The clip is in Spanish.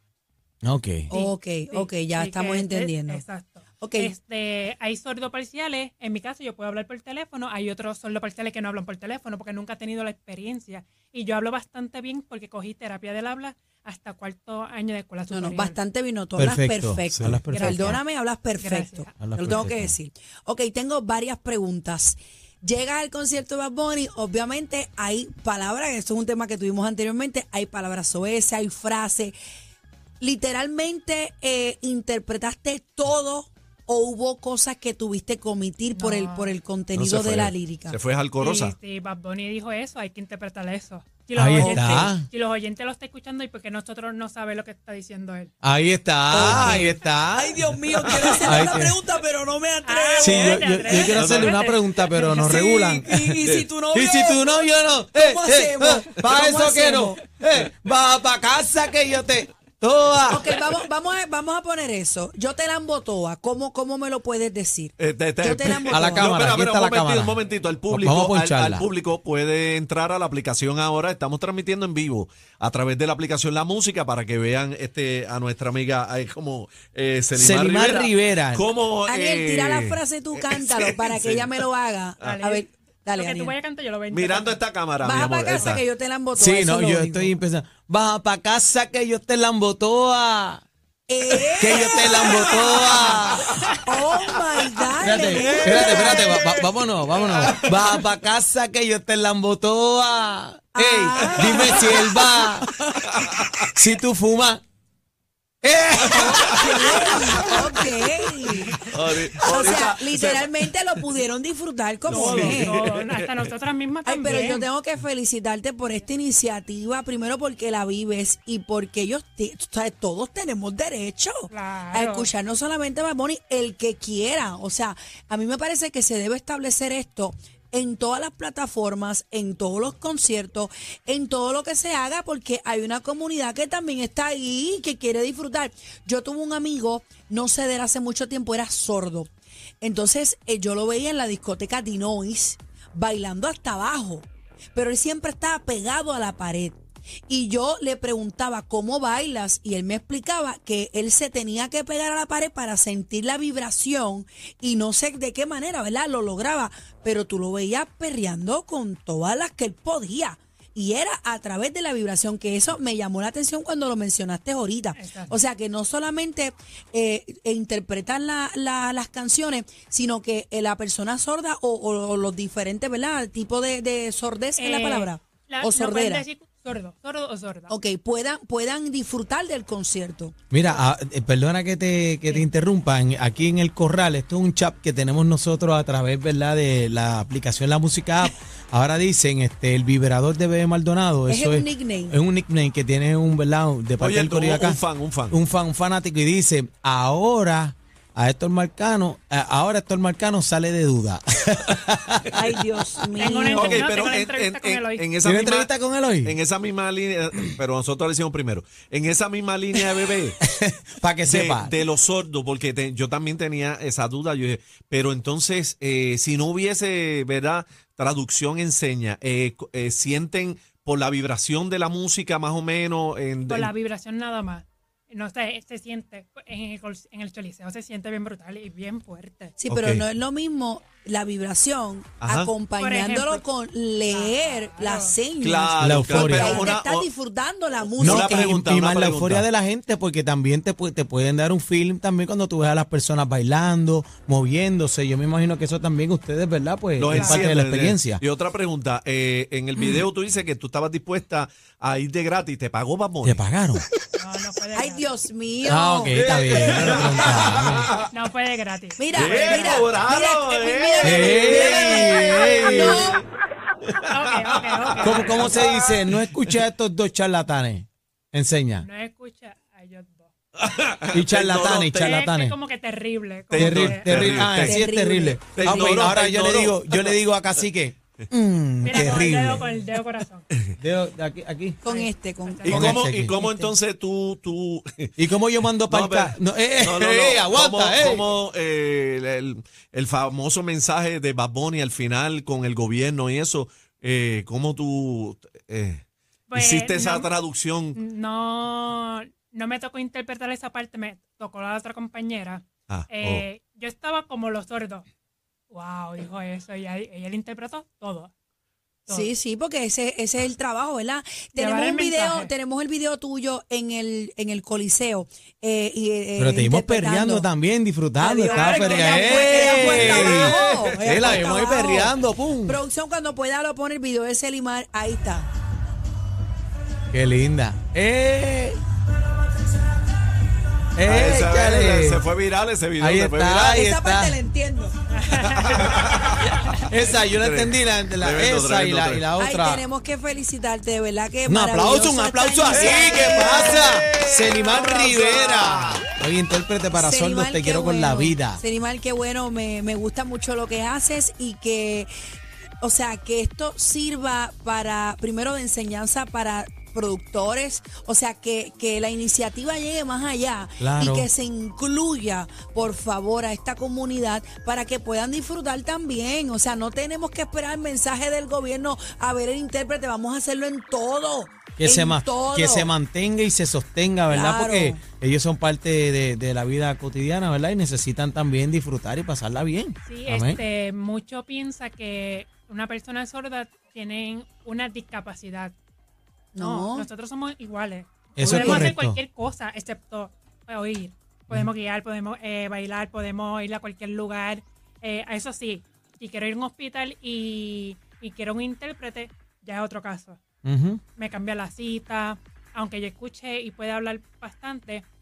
Ok. Ok, Sí, ok, ya sí, estamos que- entendiendo. Exacto. Ok. Este, hay sordos parciales, en mi caso yo puedo hablar por teléfono, hay otros sordos parciales que no hablan por teléfono porque nunca he tenido la experiencia. Y yo hablo bastante bien porque cogí terapia del habla hasta cuarto año de escuela No, superior. no, bastante vino. Tú hablas Perfecto, perfecto. sí. Hablas perfecto. Perdóname, hablas perfecto. Gracias. Hablas Te lo tengo que decir. perfecto. Ok, tengo varias preguntas. Llegas al concierto de Bad Bunny, obviamente hay palabras, eso es un tema que tuvimos anteriormente, hay palabras soeces, hay frases. ¿Literalmente eh, interpretaste todo o hubo cosas que tuviste que omitir por, el, No. por el No, se contenido de fue. la lírica? Eh, Se fue al Sí, corosa. sí, Bad Bunny dijo eso, hay que interpretar eso. Si Ahí oyentes, está. si los oyentes lo están escuchando, ¿y porque nosotros no sabemos lo que está diciendo él? Ahí está, Ok. ahí está. Ay, Dios mío, quiero hacer Ay, una qué- pregunta, pero no me atrevo. Eh, Sí, yo, yo- yo Atrévete, quiero hacerle una atrévete. pregunta, pero nos Sí, regulan. Y, y si tu novio... Y si tú no, yo no. Eh, ¿Cómo eh, hacemos? eh, pa' ¿Cómo eso que no. hacemos? Eh, va pa' casa que yo te. Toa. Ok, vamos, vamos, a, vamos a poner eso. Yo te la toa. ¿Cómo, ¿Cómo me lo puedes decir? Eh, te- te- Yo te la no, mostré. A la cámara, espera, aquí espera, un está la momentito, cámara. un momentito. El Vamos a público, al, poncharla. al público puede entrar a la aplicación ahora. Estamos transmitiendo en vivo a través de la aplicación La Música para que vean este a nuestra amiga eh, como eh, Selimar, Selimar Rivera. Como, Daniel, eh, tira la frase tú cántalo sí, para sí. que ella me lo haga. Dale. A ver, dale, Lo que tú Daniel. vayas a cantar, yo lo voy a mirando interpretar. esta cámara. mi Baja amor, para casa esa. que yo te la embotoa. Sí, eso no, es lo yo único. estoy empezando. Baja pa' casa que yo te la embotoa. ¡Eh! Que yo te la embotoa. ¡Oh, my God! Espérate, Daniel. espérate, espérate. va- va- vámonos, vámonos. Baja pa' casa que yo te la embotoa. Ah. Ey, dime si él va. Si tú fumas. Ok. Ahori- O ahorita sea, se- literalmente lo pudieron disfrutar como No, es. no, no, hasta nosotras mismas Ay, también. pero yo tengo que felicitarte por esta iniciativa, primero porque la vives y porque ellos, ti- tú sabes, todos tenemos derecho a Claro. escuchar no solamente a Bad Bunny, el que quiera. O sea, a mí me parece que se debe establecer esto en todas las plataformas, en todos los conciertos, en todo lo que se haga, porque hay una comunidad que también está ahí y que quiere disfrutar. Yo tuve un amigo, no sé de él hace mucho tiempo, era sordo. Entonces eh, yo lo veía en la discoteca Dinois bailando hasta abajo, pero él siempre estaba pegado a la pared. Y yo le preguntaba, ¿cómo bailas? Y él me explicaba que él se tenía que pegar a la pared para sentir la vibración y no sé de qué manera, ¿verdad? Lo lograba, pero tú lo veías perreando con todas las que él podía. Y era a través de la vibración, que eso me llamó la atención cuando lo mencionaste ahorita. Exacto. O sea, que no solamente eh, e interpretan la- la- las canciones, sino que eh, la persona sorda o, o- o los diferentes, ¿verdad? El tipo de, de sordez es la Eh, palabra. la- o no pueden sordera. decir sordo, sordo o sorda. Ok, puedan, puedan disfrutar del concierto. Mira, ah, eh, perdona que te, que te interrumpa. en- aquí en el Corral, esto es un chat que tenemos nosotros a través ¿verdad? de la aplicación La Música App. Ahora dicen este, el vibrador de Bebe Maldonado. Es eso un nickname. Es un nickname que tiene un, ¿verdad? de parte Oye, del tú, Corillo acá. un fan, un fan. Un fan, un fanático. Y dice: Ahora a Héctor Marcano, a- ahora Héctor Marcano sale de duda. Ay, Dios mío. Tengo una Ok, pero No, tengo la en, entrevista en- con en- Eloy. en esa ¿Tiene misma- entrevista con él hoy? en esa misma línea, pero nosotros lo hicimos primero. En esa misma línea de bebé, Para que de, sepa. de los sordos, porque te- yo también tenía esa duda. Yo dije, pero entonces, eh, si no hubiese, ¿verdad? Traducción enseña, eh, co- eh, sienten por la vibración de la música más o menos. En, Con en- la vibración nada más. No sé, se siente, en el, col- en el Choliseo se siente bien brutal y bien fuerte. Sí, pero Ok. no es lo mismo la vibración Ajá. acompañándolo Por ejemplo. con leer Claro. las señas. claro, La claro, euforia. Porque ahí pero te una- estás o- disfrutando la Una No, música. y- pregunta, y, una más la pregunta. euforia de la gente, porque también te, pu- te pueden dar un film también cuando tú ves a las personas bailando, moviéndose. Yo me imagino que eso también ustedes, ¿verdad? Pues Los es parte de la encienden, experiencia. Y otra pregunta, eh, en el video tú dices que tú estabas dispuesta a ir de gratis, ¿te pagó Bad Bunny? ¿Te pagaron? No, no fue de Ay, gratis. Dios mío. Ah, ok, está bien. no lo preguntaba. No fue de gratis. Mira, ¡Eh, mira, cobrado, mira, eh! mira, mira, mira, ¡Ey, mira. ey! No, Ok, ok, ok. ¿Cómo, cómo se dice? No escuché a estos dos charlatanes. Enseña. No escucha a ellos dos. Y charlatanes, y Te- Es que charlatanes. como que terrible. como Terrible, que- terrible. terrible. Ah, sí, es terrible. Te Ah, pues, ignoró, ahora te yo le ignoró. digo, yo le digo a Cacique, Mm, Mira, con el terrible. dedo, con el dedo corazón. Dedo de aquí, aquí. Con este, con. ¿Y Con cómo, este y aquí. cómo entonces tú, tú ¿Y cómo yo mando para No, pero- acá? No, eh, eh, No, no, no. eh, aguanta, Como- eh. como, eh, el- el, el famoso mensaje de Bad Bunny al final con el gobierno y eso, eh, ¿cómo tú eh, Pues, hiciste esa no. traducción? No, no me tocó interpretar esa parte, me tocó la otra compañera. Ah, oh. Eh, Yo estaba como los sordos. Wow, dijo eso. Y ahí- ella le interpretó todo. todo. Sí, sí, porque ese, ese es el trabajo, ¿verdad? Llevar Tenemos el un video, mensaje. tenemos el video tuyo en el, en el Coliseo. eh, y, eh, Pero te vimos interpretando. perreando también, disfrutando. Adiós, Estaba claro, perreando. ella fue- ella fue hasta abajo, Eh, ella eh, la fue vimos ahí hasta abajo. perreando, pum. Producción, cuando pueda lo pone el video de Selimar, ahí está. Qué linda. ¡Eh! Ah, ¡Eh! esa- échale. se fue viral ese video, Ahí se fue está. viral. Ahí Esa está. parte la entiendo. Esa, yo no Tre- entendí la, la- tremendo, esa tremendo, y, la, y tremendo. la otra. Ay, tenemos que felicitarte, de verdad que un aplauso, maravilloso un esta aplauso así. iniciativa. ¿Qué pasa? Selimán Eh, aplauso. Rivera. Hoy intérprete para Serimal, sordos, te qué quiero con bueno. la vida. Serimal, qué bueno, me, me gusta mucho lo que haces y que, o sea, que esto sirva para, primero de enseñanza para productores, o sea, que, que la iniciativa llegue más allá Claro. y que se incluya, por favor, a esta comunidad para que puedan disfrutar también, o sea, no tenemos que esperar el mensaje del gobierno a ver el intérprete, vamos a hacerlo en todo. Que se, en ma- todo. que se mantenga y se sostenga, ¿verdad? Claro. Porque ellos son parte de, de la vida cotidiana, ¿verdad? Y necesitan también disfrutar y pasarla bien. Sí, Amén. este, mucho piensa que una persona sorda tiene una discapacidad. No, No. nosotros somos iguales. Eso es podemos hacer correcto. cualquier cosa, excepto pues, oír. Podemos guiar, podemos eh, bailar, podemos ir a cualquier lugar. Eh, eso sí, si quiero ir a un hospital y, y quiero un intérprete, ya es otro caso. Ujú. Me cambia la cita, aunque yo escuche y pueda hablar bastante.